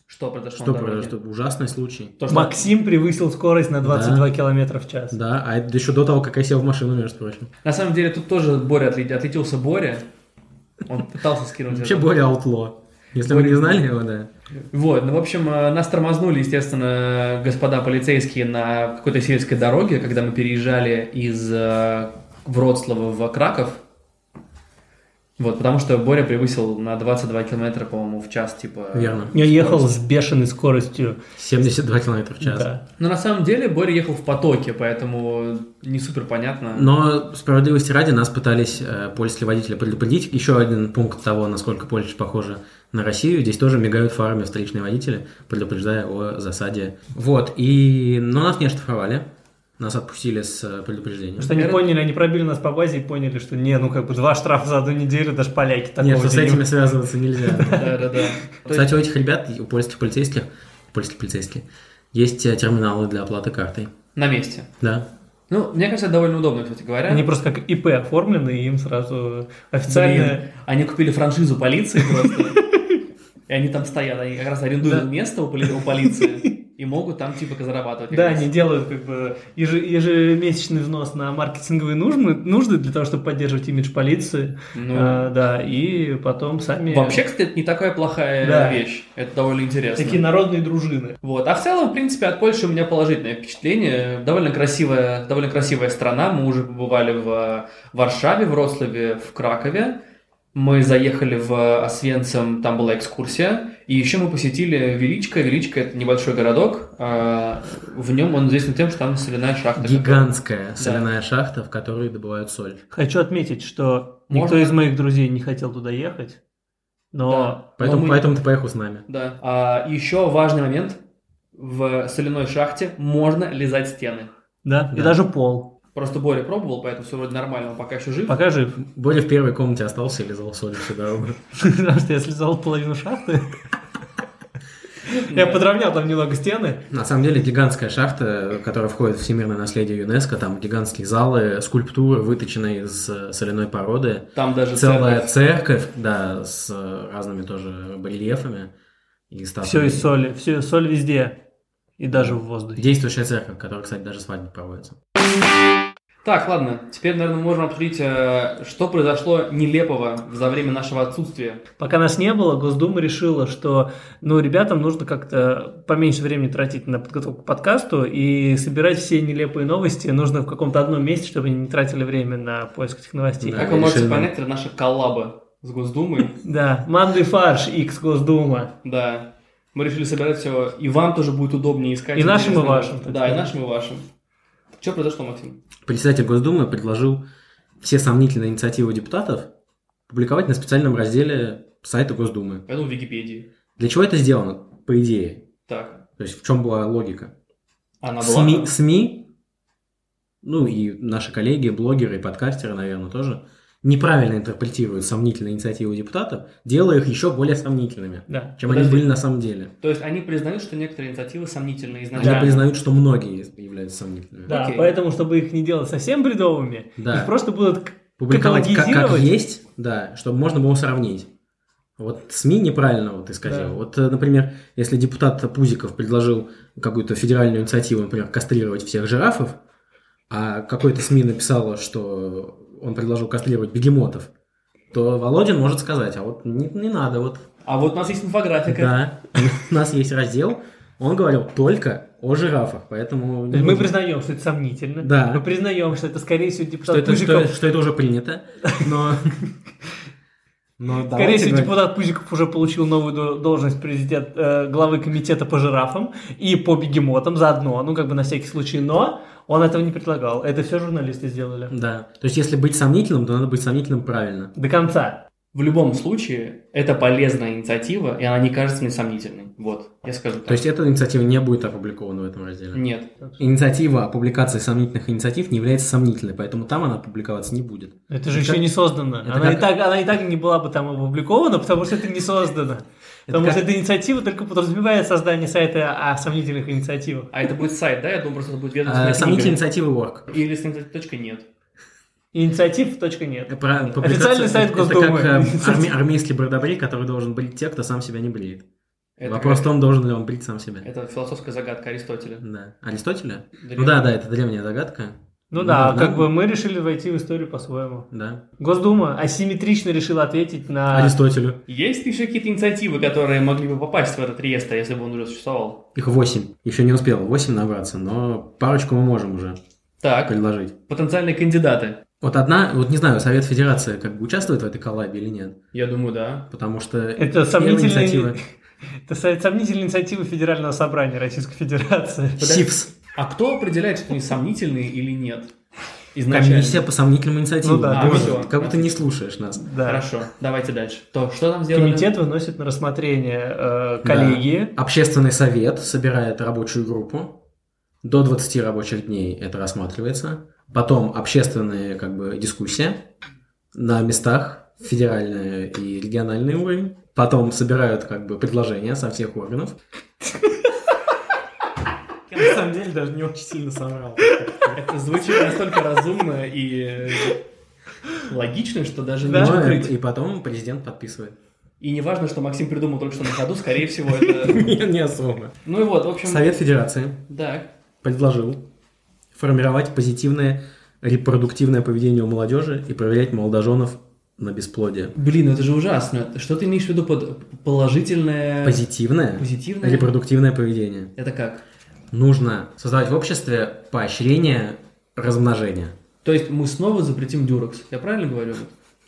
Что произошло? Что на дороге? произошло? Ужасный случай. То, что- Максим превысил скорость на 22 километра в час. Да, а это еще до того, как я сел в машину, между прочим. На самом деле тут тоже Боря отле- отлетелся Боря. Он пытался скинуть. Вообще это. более аутло. Если вы Боря- не знали его, да. Вот, ну, в общем, э, нас тормознули, естественно, господа полицейские на какой-то сельской дороге, когда мы переезжали из э, Вроцлава в Краков. Вот, потому что Боря превысил на 22 километра, по-моему, в час, типа... Верно. Я ехал с бешеной скоростью. 72 километра в час. Да. Но на самом деле Боря ехал в потоке, поэтому не супер понятно. Но справедливости ради нас пытались э, польские водители предупредить. Еще один пункт того, насколько Польша похожа на Россию. Здесь тоже мигают фарами встречные водители, предупреждая о засаде. Вот, и... Но нас не оштрафовали. Нас отпустили с э, предупреждением. Потому что они Это- поняли, они пробили нас по базе и поняли, что не, ну как бы два штрафа за одну неделю, даже поляки такого Нет, что с не- этими связываться нельзя. Да-да-да. То есть- Кстати, у этих ребят, и у польских полицейских, польских полицейских, есть э, терминалы для оплаты картой. На месте. Да. Ну, мне кажется, это довольно удобно, кстати говоря. Они просто как ИП оформлены, и им сразу Блин, официально... они купили франшизу полиции просто. И они там стоят, они как раз арендуют место у поли- у полиции и могут там типа зарабатывать. Да, они делают как бы еже- ежемесячный взнос на маркетинговые нужды, нужды для того, чтобы поддерживать имидж полиции. Ну. А, да, и потом сами... Вообще, кстати, это не такая плохая Да. вещь. Это довольно интересно. Такие народные дружины. Вот. А в целом, в принципе, от Польши у меня положительное впечатление. Довольно красивая, довольно красивая страна. Мы уже побывали в э, Варшаве, в Рославе, в Кракове. Мы заехали в э, Освенцим, там была экскурсия. И еще мы посетили Величко. Величко – это небольшой городок. а, В нем он известен тем, что там соляная шахта. Гигантская соляная шахта, в которой добывают соль. Хочу отметить, что никто Можно? из моих друзей не хотел туда ехать, но Да. Поэтому, Но мы- поэтому ты поехал с нами. Да. А, еще важный момент. В соляной шахте можно лизать стены. да, и Да. даже пол. Просто Боря пробовал, поэтому все вроде нормально, он пока еще жив. Пока жив. Боря в первой комнате остался и лизал соль всю дорогу. Потому что я слезал половину шахты. Я Да. подровнял там немного стены. На самом деле гигантская шахта, которая входит в всемирное наследие ЮНЕСКо, там гигантские залы, скульптуры, выточенные из э, соляной породы, Там даже целая церковь. церковь, да, с э, разными тоже барельефами и Все статуями. из соли, все соль везде. И даже в воздухе. Действующая церковь, в которой, кстати, даже свадьбы проводятся. Так, ладно, теперь, наверное, мы можем обсудить, э, что произошло нелепого за время нашего отсутствия. Пока нас не было, Госдума решила, что ну, ребятам нужно как-то поменьше времени тратить на подготовку к подкасту и собирать все нелепые новости нужно в каком-то одном месте, чтобы они не тратили время на поиск этих новостей. Да, как вы я можете решил- понять, это наша коллаба с Госдумой. Да, Манды Фарш, X Госдума. Да. Мы решили собирать все, и вам тоже будет удобнее искать. И нашим, и интересные- вашим, так Да, и сказать. нашим, и вашим. Что произошло, Максим? Председатель Госдумы предложил все сомнительные инициативы депутатов публиковать на специальном разделе сайта Госдумы. Я думал, в Википедии. Для чего это сделано, по идее? Так. То есть в чем была логика? Она была... СМИ, там? СМИ, ну и наши коллеги, блогеры и подкастеры, наверное, тоже неправильно интерпретируют сомнительные инициативы депутатов, делая их еще более сомнительными, Да. чем Подожди. они были на самом деле. То есть они признают, что некоторые инициативы сомнительные Они изначально. признают, что многие являются сомнительными. Да, Окей. поэтому, чтобы их не делать совсем бредовыми, Да. их просто будут к- Публиковать как, как каталогизировать. есть, да, чтобы можно было сравнить. Вот СМИ неправильно вот исказил. Да. Вот, э, например, если депутат Пузиков предложил какую-то федеральную инициативу, например, кастрировать всех жирафов, а какой-то СМИ написало, что он предложил кастрировать бегемотов, то Володин может сказать, а вот не, не надо, вот А вот у нас есть инфографика. да, у нас есть раздел, он говорил только о жирафах, поэтому То не есть Мы нужно. признаем, что это сомнительно. Да. Мы признаем, что это, скорее всего, типа, что, депутат это, что, Пузиков. что это уже принято, но... но Скорее давайте всего, говорить. депутат Пузиков уже получил новую до- должность президент, э, главы комитета по жирафам и по бегемотам заодно, ну, как бы на всякий случай, но он этого не предлагал. Это все журналисты сделали. Да. То есть, если быть сомнительным, то надо быть сомнительным правильно. До конца. В любом случае, это полезная инициатива, и она не кажется мне сомнительной. Вот, я скажу так. То есть, эта инициатива не будет опубликована в этом разделе. Нет. Инициатива о публикации сомнительных инициатив не является сомнительной, поэтому там она публиковаться не будет. Это же Это- еще не создано. это Она, и как- так, она и так не была бы там опубликована, потому что это не создано. Потому как- что эта инициатива только подразумевает создание сайта о сомнительных инициативах. А это будет сайт, да? Я думаю, просто это будет ведомственная А, книга. Сомнительные инициативы work. Или с инициативной точкой нет. Инициатив точка нет. Э, Про- публикация- Официальный сайт это Госдумы. как э, арме- армейский бродобрей, который должен брить тех, кто сам себя не бреет. Это Вопрос в как- том, должен ли он брить сам себя. Это философская загадка Аристотеля. Да. Аристотеля? Ну Древний. да, да, это древняя загадка. Ну Ну да, да, как да. бы мы решили войти в историю по-своему. Да. Госдума асимметрично решила ответить А. на... А Аристотелю. Есть еще какие-то инициативы, которые могли бы попасть в этот реестр, если бы он уже существовал? Их восемь. Еще не успел восемь набраться, но парочку мы можем уже Так, предложить. потенциальные кандидаты. Вот одна, вот не знаю, Совет Федерации как бы участвует в этой коллабе или нет, Я думаю, да. потому что Это первая сомнительная инициатива Это со- сомнительная инициатива Федерального собрания Российской Федерации. СИФС, А кто определяет, что они сомнительные или нет? Изначально. комиссия по сомнительным инициативам. Ну да, А, Боже, всё. как будто не слушаешь нас. Да. Хорошо, давайте дальше. То, что там сделали? Комитет выносит на рассмотрение э, коллегии. Общественный совет собирает рабочую группу. До 20 рабочих дней это рассматривается. Потом общественная как бы, дискуссия на местах, федеральный и региональный уровень. Потом собирают как бы предложения со всех органов. Я на самом деле даже не очень сильно соврал. Это звучит настолько разумно и э, логично, что даже Да. нечего Ну, и- крыть. И потом президент подписывает. И не важно, что Максим придумал только что на ходу, скорее всего, это... Не не особо. Ну и вот, в общем... Совет Федерации Так. предложил формировать позитивное репродуктивное поведение у молодежи и проверять молодоженов на бесплодие. Блин, это же ужасно. Что ты имеешь в виду под положительное... Позитивное, Позитивное? репродуктивное поведение. Это как? Нужно создавать в обществе поощрение размножения. То есть мы снова запретим дюрекс. Я правильно говорю?